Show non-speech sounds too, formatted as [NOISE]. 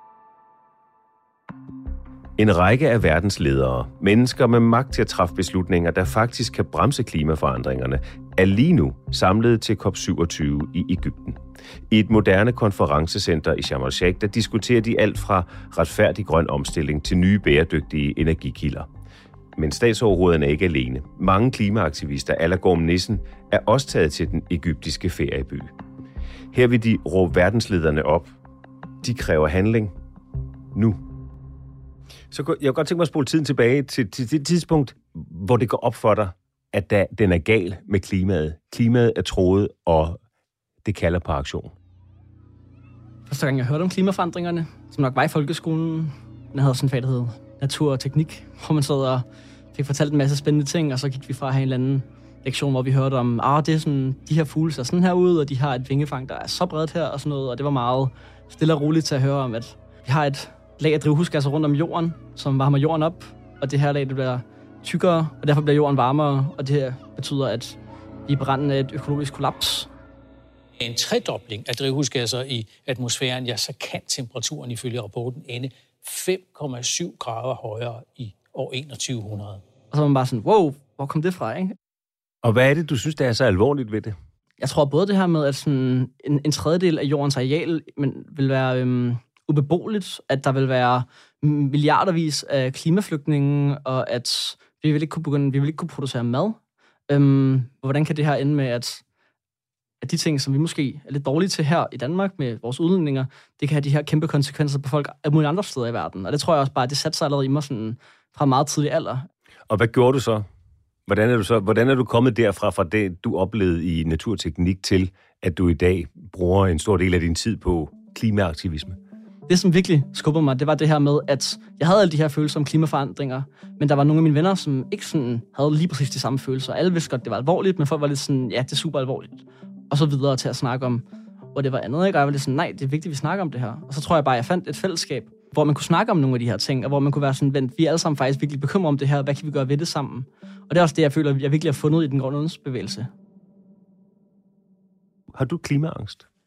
En række af verdens ledere, mennesker med magt til at træffe beslutninger, der faktisk kan bremse klimaforandringerne, er lige nu samlet til COP27 i Ægypten. I et moderne konferencecenter i Sharm el-Sheikh, der diskuterer de alt fra retfærdig grøn omstilling til nye bæredygtige energikilder. Men statsoverhovederne er ikke alene. Mange klimaaktivister, Allergorm Nissen, er også taget til den egyptiske ferieby. Her vil de råbe verdenslederne op. De kræver handling nu. Så jeg kunne godt tænke mig at spole tiden tilbage til, til det tidspunkt, hvor det går op for dig, at der, den er gal med klimaet. Klimaet er troet, og det kalder på aktion. Første gang, jeg hørte om klimaforandringerne, som nok var i folkeskolen, den havde sådan en fag, der hed natur og teknik, [LAUGHS] hvor man sad og fik fortalt en masse spændende ting, og så gik vi fra at have en eller anden lektion, hvor vi hørte om, ah, det er sådan, de her fugle ser sådan her ud, og de har et vingefang, der er så bredt her, og sådan noget, og det var meget stille og roligt til at høre om, at vi har et lag af drivhusgasser rundt om jorden, som varmer jorden op, og det her lag, det bliver tykkere, og derfor bliver jorden varmere, og det her betyder, at vi er af et økologisk kollaps. En tredobling af drivhusgasser i atmosfæren, ja, så kan temperaturen ifølge rapporten ende 5,7 grader højere i år 2100. Og så er man bare sådan, wow, hvor kom det fra, ikke? Og hvad er det, du synes, der er så alvorligt ved det? Jeg tror både det her med, at sådan en, en tredjedel af jordens areal men vil være øhm, ubeboeligt, at der vil være milliardervis af klimaflygtninge, og at vi vil ikke kunne, begynde, vi vil ikke kunne producere mad. Øhm, hvordan kan det her ende med, at, at de ting, som vi måske er lidt dårlige til her i Danmark med vores udledninger, det kan have de her kæmpe konsekvenser på folk af mulige andre steder i verden. Og det tror jeg også bare, at det satte sig allerede i mig sådan, fra meget tidlig alder. Og hvad gjorde du så? Hvordan er du, så, hvordan er du kommet derfra, fra det, du oplevede i naturteknik, til at du i dag bruger en stor del af din tid på klimaaktivisme? Det, som virkelig skubbede mig, det var det her med, at jeg havde alle de her følelser om klimaforandringer, men der var nogle af mine venner, som ikke sådan havde lige præcis de samme følelser. Alle vidste godt, det var alvorligt, men folk var lidt sådan, ja, det er super alvorligt. Og så videre til at snakke om, hvor det var andet, ikke? Og jeg var lidt sådan, nej, det er vigtigt, at vi snakker om det her. Og så tror jeg bare, at jeg fandt et fællesskab, hvor man kunne snakke om nogle af de her ting, og hvor man kunne være sådan, vent, vi er alle sammen faktisk virkelig bekymrede om det her, hvad kan vi gøre ved det sammen? Og det er også det, jeg føler, jeg virkelig har fundet i den grønne bevægelse. Har du klimaangst?